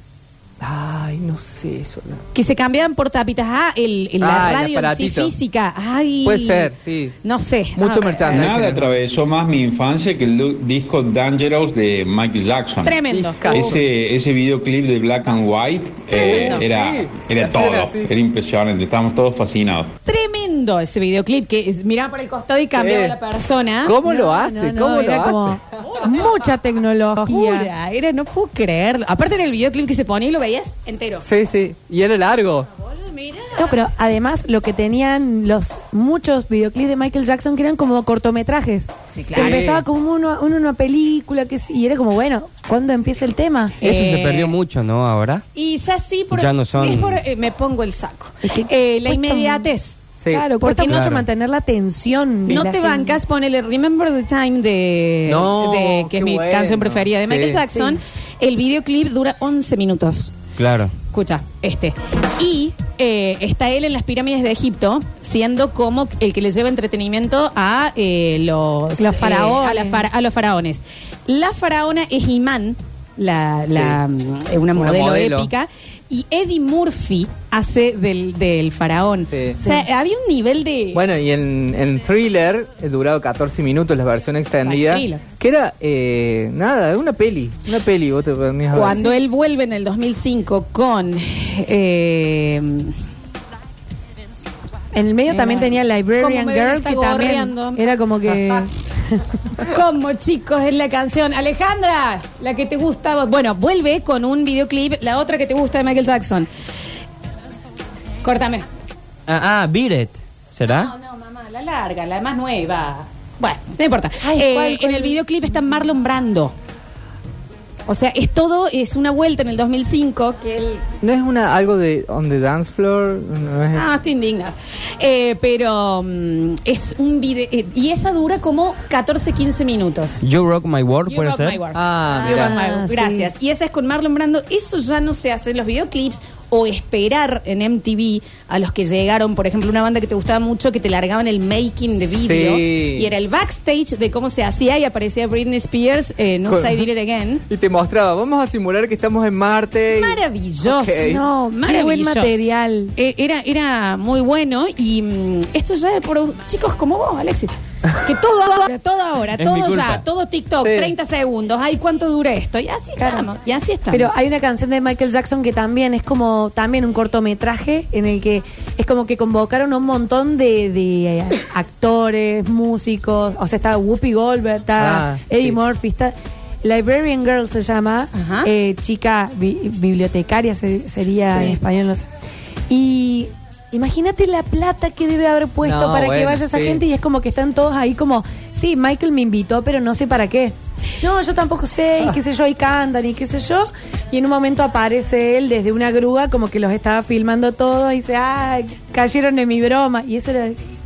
Ay, no sé eso. que se cambiaban por tapitas? Ah, el, el- la Ah, el radio en sí aparatito. física. Ay. Puede ser, sí. No sé. Mucho Ah, merchandising. Nada atravesó más mi infancia que el du- disco Dangerous de Michael Jackson. Tremendo. Ese, ese videoclip de Black and White eh, Tremendo, era, sí. era Era todo, así. era impresionante, estábamos todos fascinados. Tremendo ese videoclip que es, miraba por el costado y cambiaba Sí. la persona. ¿Cómo ¿Ah? No, lo hace? no, Ah, ¿Cómo no, lo era hace? como- Mucha tecnología. Locura, era, no puedo creerlo. Aparte en el videoclip que se ponía y lo veías entero. Sí, sí. Y era largo. No, pero además lo que tenían los muchos videoclips de Michael Jackson que eran como cortometrajes. claro. Se empezaba como uno, uno una película que es- y era como, bueno, ¿cuándo empieza el tema? Eso se Eh, perdió mucho, ¿no? Ahora. Y ya sí, por, Ya no son- es por- eh, me pongo el saco. Eh, la cuesta- inmediatez. Sí. Claro, Porque cuesta no- mucho Claro. mantener la tensión. No te bancas, ponele Remember the Time de, No, de- que qué es mi bueno. canción preferida de Sí. Michael Jackson. El videoclip dura 11 minutos. Claro. Escucha, este. Y eh, está él en las pirámides de Egipto, siendo como el que le lleva entretenimiento a eh, los, Los eh, faraones. a, la fara- a los faraones. La faraona es Imán, la, la, mm, eh, una, Una modelo, modelo. épica, y Eddie Murphy hace del, del faraón. O sea, había un nivel de... Bueno, y en, en Thriller eh, durado 14 minutos la versión extendida. Tranquilo. Que era, eh, nada, una peli. Una peli, vos te ponías a ver. Cuando él vuelve en el 2005 con... eh, En el medio también tenía Como Librarian me ven, Girl, está que también gorreando. era como que... Como chicos es la canción. Alejandra, la que te gusta. Bueno, vuelve con un videoclip, la otra que te gusta de Michael Jackson. Córtame. Ah, ah Biret. ¿Será? Mamá, la larga, la más nueva. Bueno, no importa. Ay, Eh, ¿cuál, cuál? En el videoclip está Marlon Brando. O sea, es todo, es una vuelta en el 2005 que él ¿No es una algo de On the Dance Floor? ¿No es Ah, estoy indigna. Eh, pero mm, es un video. eh, y esa dura como 14, 15 minutos. You Rock My World, You ¿puede Rock ser? My World. You Rock My World. Gracias. Y esa es con Marlon Brando. Eso ya no se hace. Los videoclips o esperar en MTV a los que llegaron, por ejemplo, una banda que te gustaba mucho que te largaban el making de video Sí. y era el backstage de cómo se hacía y aparecía Britney Spears eh, en Con- Upside It Again. Y te mostraba, vamos a simular que estamos en Marte. y- Maravilloso. Ok. No, qué buen material. Eh, era, era muy bueno y mm, esto ya es por chicos como vos, Alexis. Que todo ahora, todo ahora, Es mi todo culpa. ya, todo TikTok, Sí. 30 segundos. Ay, ¿cuánto dura esto? Y así estamos, y así estamos. Pero hay una canción de Michael Jackson que también es como también un cortometraje en el que es como que convocaron a un montón de, de, eh, actores, músicos, o sea, está Whoopi Goldberg, está Ah, Eddie Murphy, está Librarian Girl se llama, eh, chica bi- bibliotecaria se- sería Sí. en español, no sé. Y imagínate la plata que debe haber puesto No, para que bueno, vaya esa sí. gente y es como que están todos ahí como, sí, Michael me invitó, pero no sé para qué. No, yo tampoco sé, y qué sé yo, y cantan, y qué sé yo. Y en un momento aparece él desde una grúa, como que los estaba filmando todos, y dice, ah, cayeron en mi broma. Y ese era...